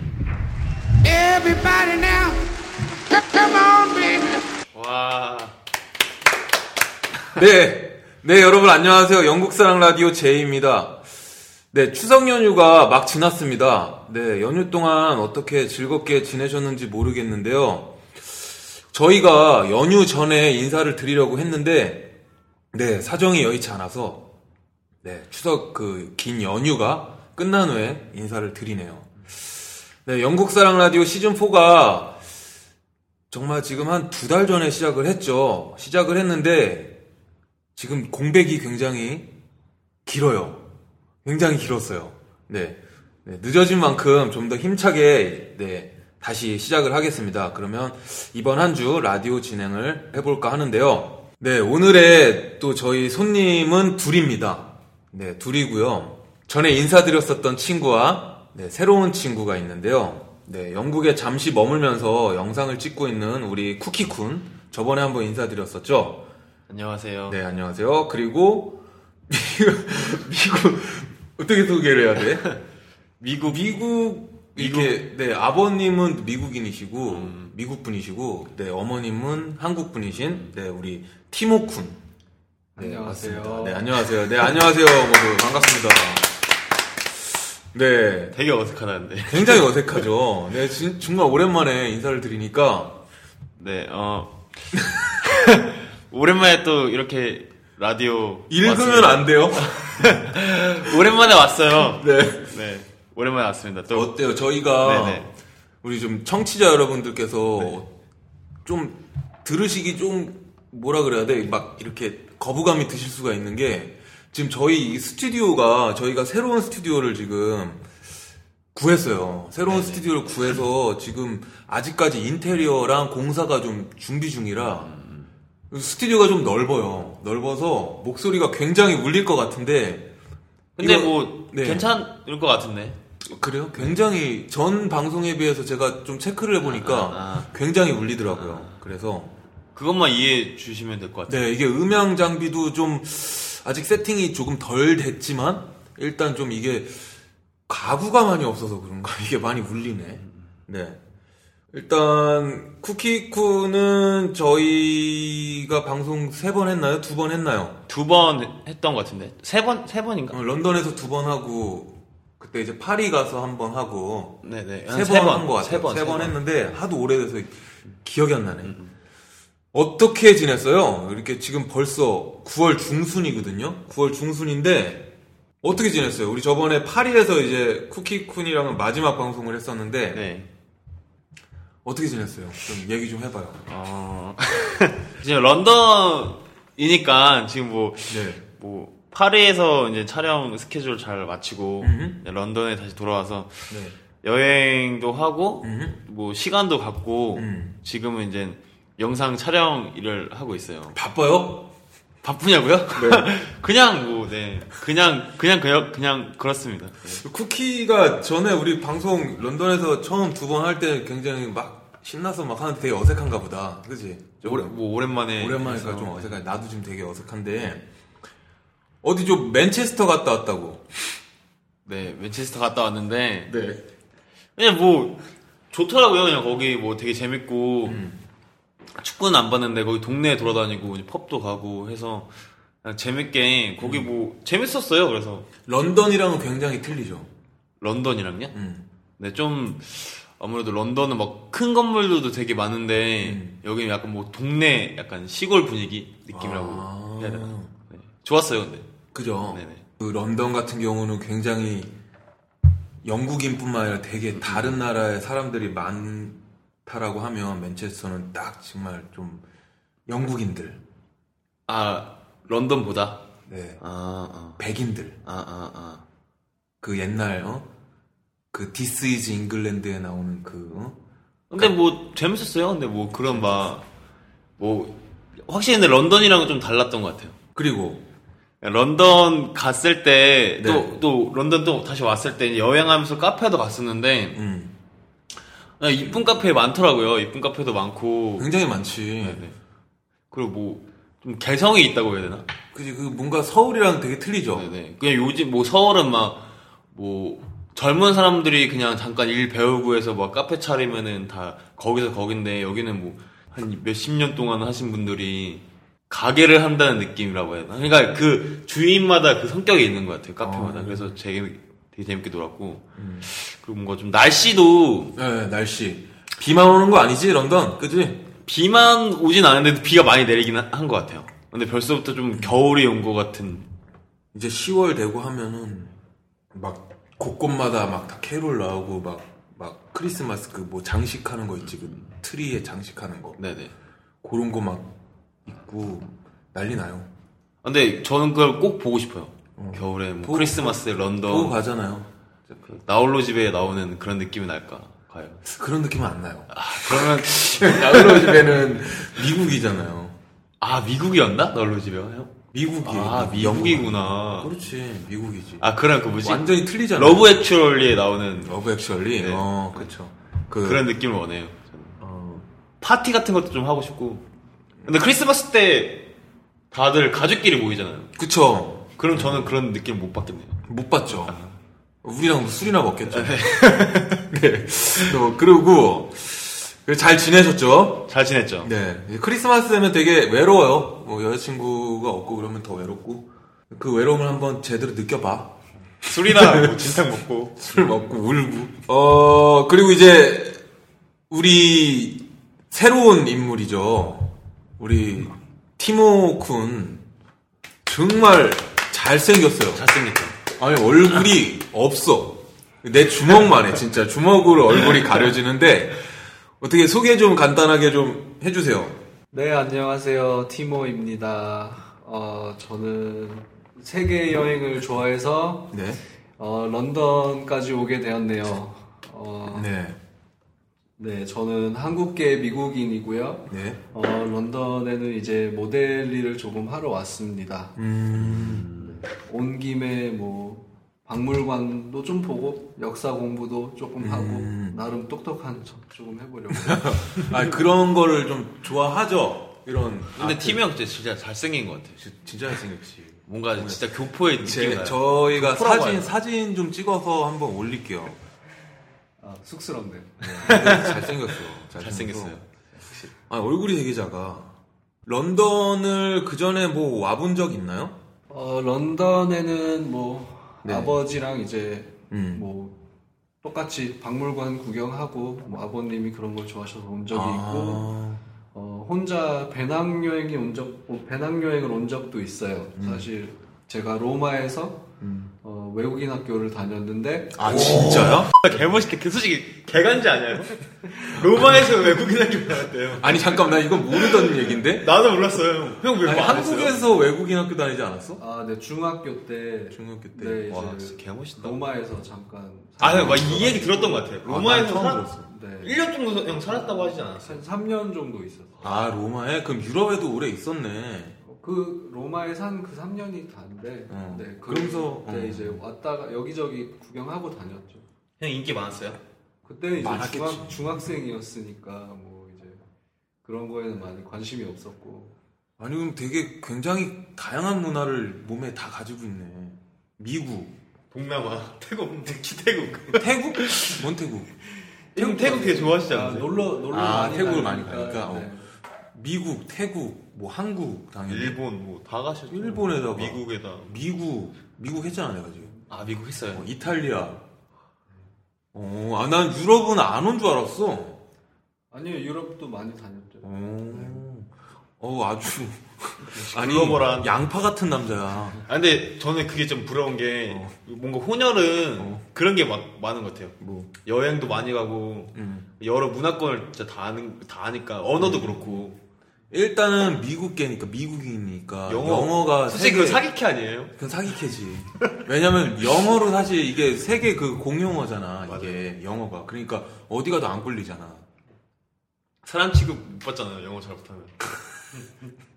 와. 네, 네 여러분 안녕하세요. 영국 사랑 라디오 제이입니다. 네, 추석 연휴가 막 지났습니다. 네, 연휴 동안 어떻게 즐겁게 지내셨는지 모르겠는데요. 저희가 연휴 전에 인사를 드리려고 했는데, 네, 사정이 여의치 않아서, 네, 추석 그 긴 연휴가 끝난 후에 인사를 드리네요. 네, 영국 사랑 라디오 시즌 4가 정말 지금 한 두 달 전에 시작을 했죠. 시작을 했는데, 지금 공백이 굉장히 길어요. 굉장히 길었어요. 네. 네, 늦어진 만큼 좀 더 힘차게, 네, 다시 시작을 하겠습니다. 그러면 이번 한 주 라디오 진행을 해볼까 하는데요. 네, 오늘의 또 저희 손님은 둘입니다. 네, 둘이고요. 전에 인사드렸었던 친구와 네, 새로운 친구가 있는데요. 네, 영국에 잠시 머물면서 영상을 찍고 있는 우리 쿠키쿤. 저번에 한번 인사드렸었죠. 안녕하세요. 네, 안녕하세요. 그리고 미국 어떻게 소개를 해야 돼? 미국 미국 이렇게 네 아버님은 미국인이시고 미국 분이시고 네 어머님은 한국 분이신 네 우리 티모 쿤 네, 안녕하세요. 맞습니다. 네 안녕하세요. 네 안녕하세요. 모두 반갑습니다. 네 되게 어색하다는데. 굉장히 어색하죠. 네 진- 정말 오랜만에 인사를 드리니까 네, 어. 오랜만에 또 이렇게 라디오. 읽으면 왔습니다. 안 돼요. 오랜만에 왔어요. 네 네. 오랜만에 왔습니다. 또. 어때요? 저희가 네네. 우리 좀 청취자 여러분들께서 좀 들으시기 좀 뭐라 그래야 돼? 막 이렇게 거부감이 드실 수가 있는 게 지금 저희 이 스튜디오가 저희가 새로운 스튜디오를 지금 구했어요. 새로운 스튜디오를 구해서 지금 아직까지 인테리어랑 공사가 좀 준비 중이라 스튜디오가 좀 넓어요. 넓어서 목소리가 굉장히 울릴 것 같은데 근데 이거- 뭐, 네. 괜찮을 것 같은데. 그래요? 굉장히 전 방송에 비해서 제가 좀 체크를 해보니까 아, 아. 굉장히 울리더라고요. 그래서 그것만 이해해 주시면 될 것 같아요. 네 이게 음향 장비도 좀 아직 세팅이 조금 덜 됐지만 일단 좀 이게 가구가 많이 없어서 그런가 이게 많이 울리네. 네. 일단 쿠키쿠는 저희가 방송 세 번 했나요? 두 번 했나요? 두 번 했던 것 같은데. 세 번, 세 번인가? 어, 런던에서 두 번 하고 그때 이제 파리 가서 한 번 하고 네네. 세번한것 같아요. 세 번. 세번세 했는데 하도 오래돼서 기억이 안 나네. 어떻게 지냈어요? 이렇게 지금 벌써 9월 중순이거든요. 9월 중순인데 어떻게 지냈어요? 우리 저번에 파리에서 이제 쿠키쿤이랑은 마지막 방송을 했었는데 네. 어떻게 지냈어요? 좀 얘기 좀 해봐요. 어. 지금 런던이니까 지금 뭐, 네. 뭐 파리에서 이제 촬영 스케줄 잘 마치고 음흠. 런던에 다시 돌아와서 네. 여행도 하고 음흠. 뭐 시간도 갖고 음. 지금은 이제 영상 촬영 일을 하고 있어요. 바빠요? 바쁘냐고요? 네. 그냥 뭐 네. 그냥 그냥 그냥 그냥 그렇습니다. 네. 쿠키가 전에 우리 방송 런던에서 처음 두 번 할 때 굉장히 막 신나서 막 하는데 되게 어색한가 보다. 그지? 오래, 뭐 오랜만에 해서. 좀 어색해. 나도 지금 되게 어색한데 어디 좀 맨체스터 갔다 왔다고. 네, 맨체스터 갔다 왔는데 네. 그냥 뭐 좋더라고요. 그냥 거기 뭐 되게 재밌고 음. 축구는 안 봤는데 거기 동네에 돌아다니고 펍도 가고 해서 그냥 재밌게 거기 음. 뭐 재밌었어요. 그래서 런던이랑은 굉장히 틀리죠. 런던이랑요? 음. 네, 좀 아무래도 런던은 막 큰 건물들도 되게 많은데 음. 여기는 약간 뭐 동네 약간 시골 분위기 느낌이라고 아. 해야 되나? 네. 좋았어요, 근데. 그죠. 네네. 그 런던 같은 경우는 굉장히 영국인뿐만 아니라 되게 다른 나라의 사람들이 많다라고 하면 맨체스터는 딱 정말 좀 영국인들, 아 런던보다 네, 아 아. 백인들, 아, 아, 아. 그 옛날 어? 그 디스 이즈 잉글랜드에 나오는 그 어? 근데 뭐 재밌었어요. 근데 뭐 그런 막 뭐 확실히 근데 런던이랑은 좀 달랐던 것 같아요. 그리고 런던 갔을 때또 네. 또 런던 또 다시 왔을 때 여행하면서 카페도 갔었는데 음, 아, 이쁜 카페 많더라고요. 이쁜 카페도 많고 굉장히 많지. 네, 네. 그리고 뭐 좀 개성이 있다고 해야 되나? 그지 그 뭔가 서울이랑 되게 틀리죠. 네네. 그냥 요즘 뭐 서울은 막 뭐 젊은 사람들이 그냥 잠깐 일 배우고 해서 막 카페 차리면은 다 거기서 거긴데 여기는 뭐 한 몇십 년 동안 하신 분들이 가게를 한다는 느낌이라고 해야 되나? 그러니까 그 주인마다 그 성격이 있는 것 같아요 카페마다. 어. 그래서 되게 되게 재밌게 놀았고 그리고 뭔가 좀 날씨도 네, 날씨. 비만 오는 거 아니지 런던, 그지? 비만 오진 않은데 비가 많이 내리긴 한 것 같아요. 근데 벌써부터 좀 겨울이 온 것 같은 이제 10월 되고 하면은 막 곳곳마다 막 다 캐롤 나오고 막 막 크리스마스 그 뭐 장식하는 거 있지 그 트리에 장식하는 거 네네. 그런 거막 있고 난리 나요. 근데 저는 그걸 꼭 보고 싶어요. 겨울에 뭐 보고- 크리스마스 런던 보고 가잖아요. 그 나홀로 집에 나오는 그런 느낌이 날까 과연. 그런 느낌은 안 나요. 그러면 나홀로 집에는 미국이잖아요. 아 미국이었나 나홀로 집에 형? 미국이. 아 미국이구나. 그렇지, 미국이지. 아 그럼 그 뭐지? 완전히 틀리잖아. 러브 액츄얼리에 나오는 러브 액츄얼리. 네. 어, 그렇죠. 그 그런 느낌을 원해요. 저는. 어, 파티 같은 것도 좀 하고 싶고. 근데 크리스마스 때 다들 가족끼리 모이잖아요. 그쵸. 그럼 저는 그런 느낌 못 받겠네요. 못 봤죠. 우리랑 술이나 먹겠죠. 네. 또 그리고 잘 지내셨죠? 잘 지냈죠? 네. 크리스마스에는 되게 외로워요. 뭐 여자친구가 없고 그러면 더 외롭고 그 외로움을 한번 제대로 느껴봐. 술이나 뭐 진탕 먹고. 술 먹고 울고. 어 그리고 이제 우리 새로운 인물이죠. 우리 티모 쿤 정말 잘생겼어요. 잘생겼죠. 아니 얼굴이 없어. 내 주먹만 해 진짜 주먹으로 얼굴이 가려지는데 어떻게 소개 좀 간단하게 좀 해주세요. 네, 안녕하세요. 티모입니다. 어, 저는 세계 여행을 좋아해서 네. 어, 런던까지 오게 되었네요. 어, 네. 네. 저는 한국계 미국인이고요. 네. 어, 런던에는 이제 모델 일을 조금 하러 왔습니다. 음. 온 김에 뭐 박물관도 좀 보고 역사 공부도 조금 하고 음. 나름 똑똑한 척 조금 해보려고. 아 그런 거를 좀 좋아하죠. 이런. 근데 아트. 티미 형 진짜, 진짜 잘생긴 것 같아요. 지- 진짜 잘생겼지. 뭔가 진짜 교포의 나요. 저희가 사진. 사진 좀 찍어서 한번 올릴게요. 아, 쑥스럽네요. 잘생겼어. 잘생겼어요. 아 얼굴이 되게 작아. 런던을 그 전에 뭐 와본 적 있나요? 어, 런던에는 뭐 네. 아버지랑 이제 음. 뭐 똑같이 박물관 구경하고 뭐 아버님이 그런 걸 좋아하셔서 온 적이 있고 아, 어, 혼자 배낭여행이 온 적, 어, 배낭여행을 온 적도 있어요. 사실 제가 로마에서 어, 외국인 학교를 다녔는데 아 진짜요? 개멋있게 그 솔직히 개간지 아니에요? 로마에서 외국인 학교 다녔대요. 아니 잠깐 나 이건 모르던 얘긴데. 나도 몰랐어요. 형왜 아니, 한국에서 외국인 학교 다니지 않았어? 아, 네 중학교 때 중학교 때. 네, 와 진짜 개멋있다. 로마에서 잠깐 아, 막이 얘기 들었던 것 같아요. 아, 로마에서 난 처음 살- 들었어. 네. 1년 정도 형 살았다고 하지 않았어 요? 한 3년 정도 있었어요. 아 로마에 그럼 유럽에도 오래 있었네. 그 로마에 산 그 3년이 다인데 어. 네, 그러면서, 그때 어. 이제 왔다가 여기저기 구경하고 다녔죠. 형 인기 많았어요? 그때는 이제 많았겠지. 중학, 중학생이었으니까 뭐 이제 그런 거에는 많이 관심이 없었고 아니 그럼 되게 굉장히 다양한 문화를 몸에 다 가지고 있네. 미국, 동남아, 태국, 특히 태국. 태국? 뭔 태국? 태국, 태국 되게 좋아하시지 아? 놀러 놀러 아, 많이 태국을 많이 가니까, 어. 네. 미국, 태국, 뭐 한국 당연히. 일본 뭐 다 가셨죠. 일본에다가. 미국에다. 미국, 미국 했잖아 내가 지금. 아 미국 했어요. 어, 이탈리아. 어, 아, 난 유럽은 안 온 줄 알았어. 아니요 유럽도 많이 다녔죠. 어, 어 아주. 아니, 글로벌한. 양파 같은 남자야. 아 근데 저는 그게 좀 부러운 게 어. 뭔가 혼혈은 어. 그런 게 막 많은 것 같아요. 뭐, 여행도 많이 가고 음. 여러 문화권을 진짜 다 아는 다 아니까 언어도 그렇고 일단은 미국계니까, 미국이니까. 영어. 가 솔직히 그 사기캐 아니에요? 그건 사기캐지. 왜냐면 영어로 사실 이게 세계 그 공용어잖아. 이게 영어가. 그러니까 어디 가도 안 걸리잖아. 사람 취급 못 받잖아요. 영어 잘 못하면.